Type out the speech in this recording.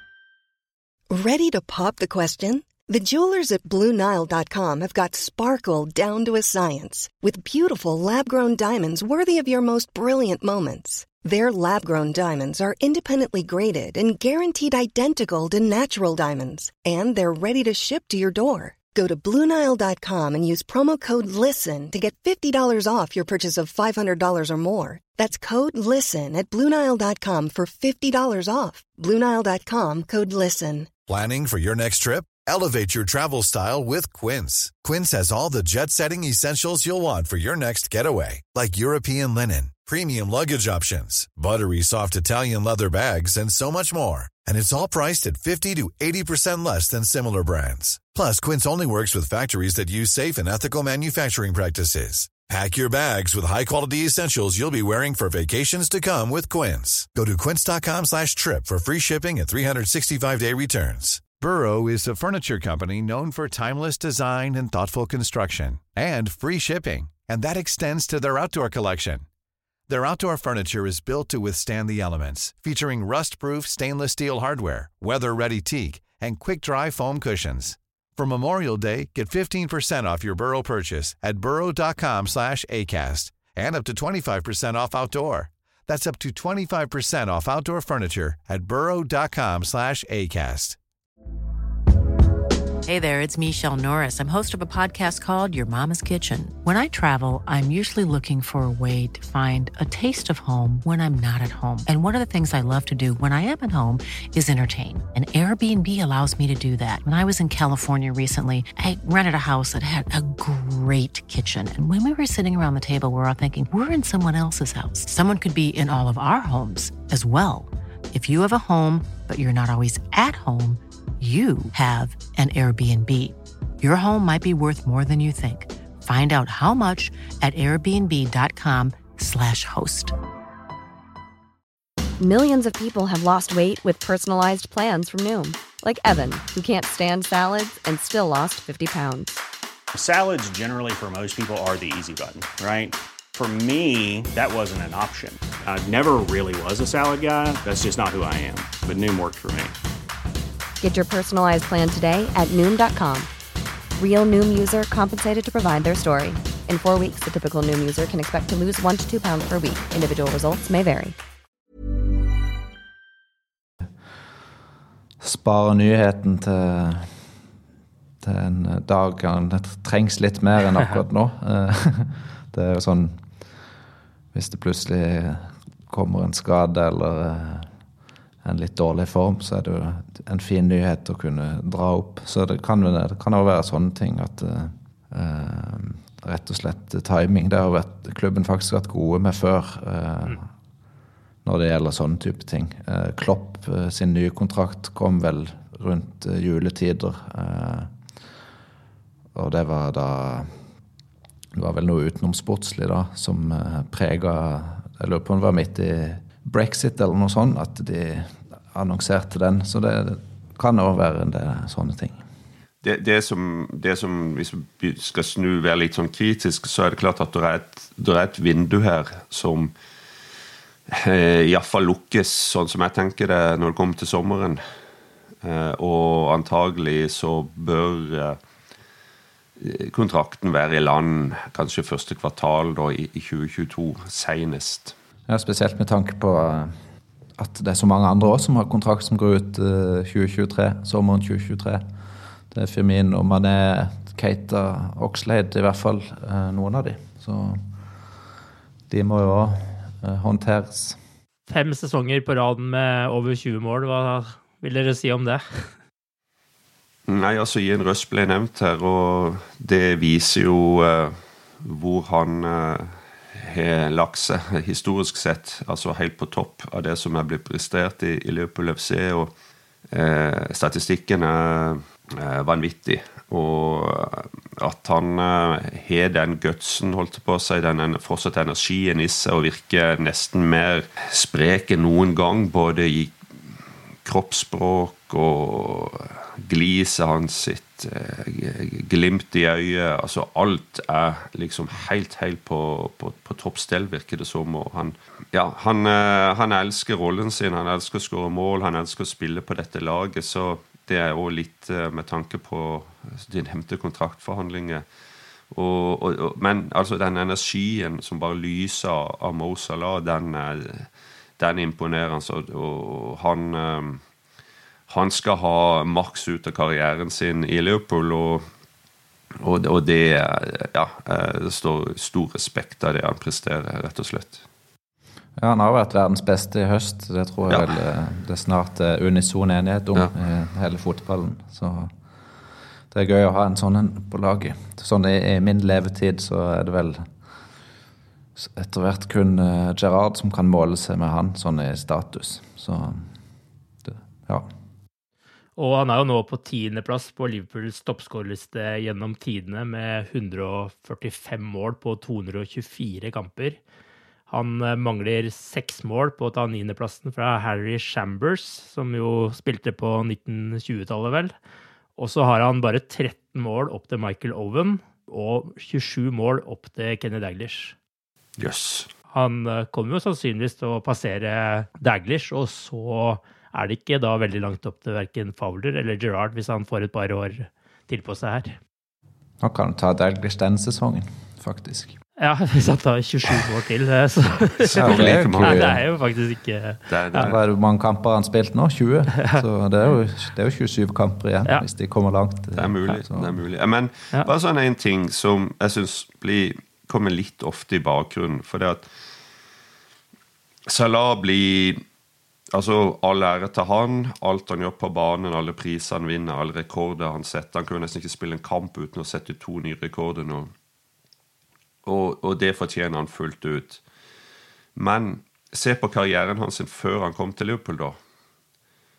Ready to pop the question? The jewelers at BlueNile.com have got sparkle down to a science with beautiful lab-grown diamonds worthy of your most brilliant moments. Their lab grown diamonds are independently graded and guaranteed identical to natural diamonds, and they're ready to ship to your door. Go to Bluenile.com and use promo code LISTEN to get $50 off your purchase of $500 or more. That's code LISTEN at Bluenile.com for $50 off. Bluenile.com code LISTEN. Planning for your next trip? Elevate your travel style with Quince. Quince has all the jet setting essentials you'll want for your next getaway, like European linen premium luggage options, buttery soft Italian leather bags, and so much more. And it's all priced at 50 to 80% less than similar brands. Plus, Quince only works with factories that use safe and ethical manufacturing practices. Pack your bags with high-quality essentials you'll be wearing for vacations to come with Quince. Go to quince.com slash trip for free shipping and 365-day returns. Burrow is a furniture company known for timeless design and thoughtful construction and free shipping. And that extends to their outdoor collection. Their outdoor furniture is built to withstand the elements, featuring rust-proof stainless steel hardware, weather-ready teak, and quick-dry foam cushions. For Memorial Day, get 15% off your Burrow purchase at burrow.com slash ACAST and up to 25% off outdoor. That's up to 25% off outdoor furniture at burrow.com slash ACAST. Hey there, it's Michelle Norris. I'm host of a podcast called Your Mama's Kitchen. When I travel, I'm usually looking for a way to find a taste of home when I'm not at home. And one of the things I love to do when I am at home is entertain. And Airbnb allows me to do that. When I was in California recently, I rented a house that had a great kitchen. And when we were sitting around the table, we're all thinking, we're in someone else's house. Someone could be in all of our homes as well. If you have a home, but you're not always at home, you have an Airbnb. Your home might be worth more than you think. Find out how much at airbnb.com/slash host. Millions of people have lost weight with personalized plans from Noom, like Evan, who can't stand salads and still lost 50 pounds. Salads, generally, for most people, are the easy button, right? For me, that wasn't an option. I never really was a salad guy. That's just not who I am. But Noom worked for me. Get your personalized plan today at Noom.com. Real Noom user compensated to provide their story. In four weeks, the typical Noom user can expect to lose one to two pounds per week. Individual results may vary. Spare nyheten til, til en dag det trengs litt mer enn akkurat nå. Det er jo sånn Hvis det plutselig kommer en skade eller en litt dårlig form, så er det jo en fin nyhet å kunne dra opp. Så det kan kan være sånne ting at uh, Rett og slett timing. Det har vært, klubben faktisk vært gode med før. Uh, når det gjelder sånne type ting. Uh, Klopp sin nye kontrakt kom vel rundt juletider. og det var da Det var vel noe utenomsportslig da, som prega Jeg lurer på om det var midt i brexit eller noe sånt, at de annonserte den. Så det kan òg være en del sånne ting. Det, det, som, det, som, Hvis vi skal snu være litt sånn kritisk, så er det klart at det er et, er et vindu her som eh, iallfall lukkes, sånn som jeg tenker det, når det kommer til sommeren. Eh, og antagelig så bør eh, kontrakten være i land kanskje første kvartal da, i, i 2022, senest. Ja, Spesielt med tanke på eh, at det er så mange andre også som har kontrakt som går ut 2023, eh, sommeren 2023. Det er Firmino, Mané, Keita, Oxlade, i hvert fall eh, noen av de. Så de må jo òg håndteres. Fem sesonger på raden med over 20 mål, hva vil dere si om det? Nei, altså Ian Røst ble nevnt her, og det viser jo uh, hvor han uh, har lagt seg historisk sett altså helt på topp av det som er blitt prestert i, i Liverpool FC. og eh, Statistikken er, eh, vanvittig. Og at han eh, har den gutsen, holdt på å si, den fortsatt energien i seg og virker nesten mer sprek enn noen gang, både i kroppsspråk og gliset hans sitt, eh, glimt i øyet altså Alt er liksom helt, helt på, på, på toppstell, virker det som. Og han, ja, han, eh, han elsker rollen sin, han elsker å skåre mål, han elsker å spille på dette laget. så det er òg litt eh, med tanke på de nevnte kontraktforhandlinger. Og, og, og, men altså den energien som bare lyser av, Mo Salah, den er, den er imponerende. Og, han, han skal ha maks ut av karrieren sin i Liverpool. og og, det, ja, eh, det står stor respekt av det han presterer, rett og slett. Ja, Han har vært verdens beste i høst. Det tror jeg ja. vel eh, det er snart er unison enighet om ja. i hele fotballen. Så det er gøy å ha en sånn en på laget. Sånn i, i, min levetid så er det vel etter hvert kun Gerard som kan måle seg med han sånn i status. Så det, ja. Og han er jo nå på tiendeplass på Liverpools toppskårerliste gjennom tidene med 145 mål på 224 kamper. Han eh, mangler seks mål på å ta niendeplassen fra Harry Shambers, som jo spilte på 1920-tallet, vel. Og så har han bare 13 mål opp til Michael Owen og 27 mål opp til Kenny Daglish. Yes. Han eh, kommer jo sannsynligvis til å passere Daglish, og så er det ikke da veldig langt opp til verken Fowler eller Gerrard hvis han får et par år til på seg her. Han kan ta Dalglish denne sesongen, faktisk. Ja, hvis han tar 27 år til, eh, så, så det, er Nei, det er jo faktisk ikke det er, det. Hvor mange kamper har han spilt nå? 20? Så det er, jo, det er jo 27 kamper igjen, ja. hvis de kommer langt. Det er mulig. det er mulig. Men bare sånn en ting som jeg syns kommer litt ofte i bakgrunnen. For det at Salah blir Altså, All ære til han. Alt han gjør på banen, alle priser han vinner, alle rekorder han setter. Han jo nesten ikke spille en kamp uten å sette to nye rekorder nå. Og, og, det fortjener han fullt ut. Men se på karrieren hans før han kom til Liverpool, da.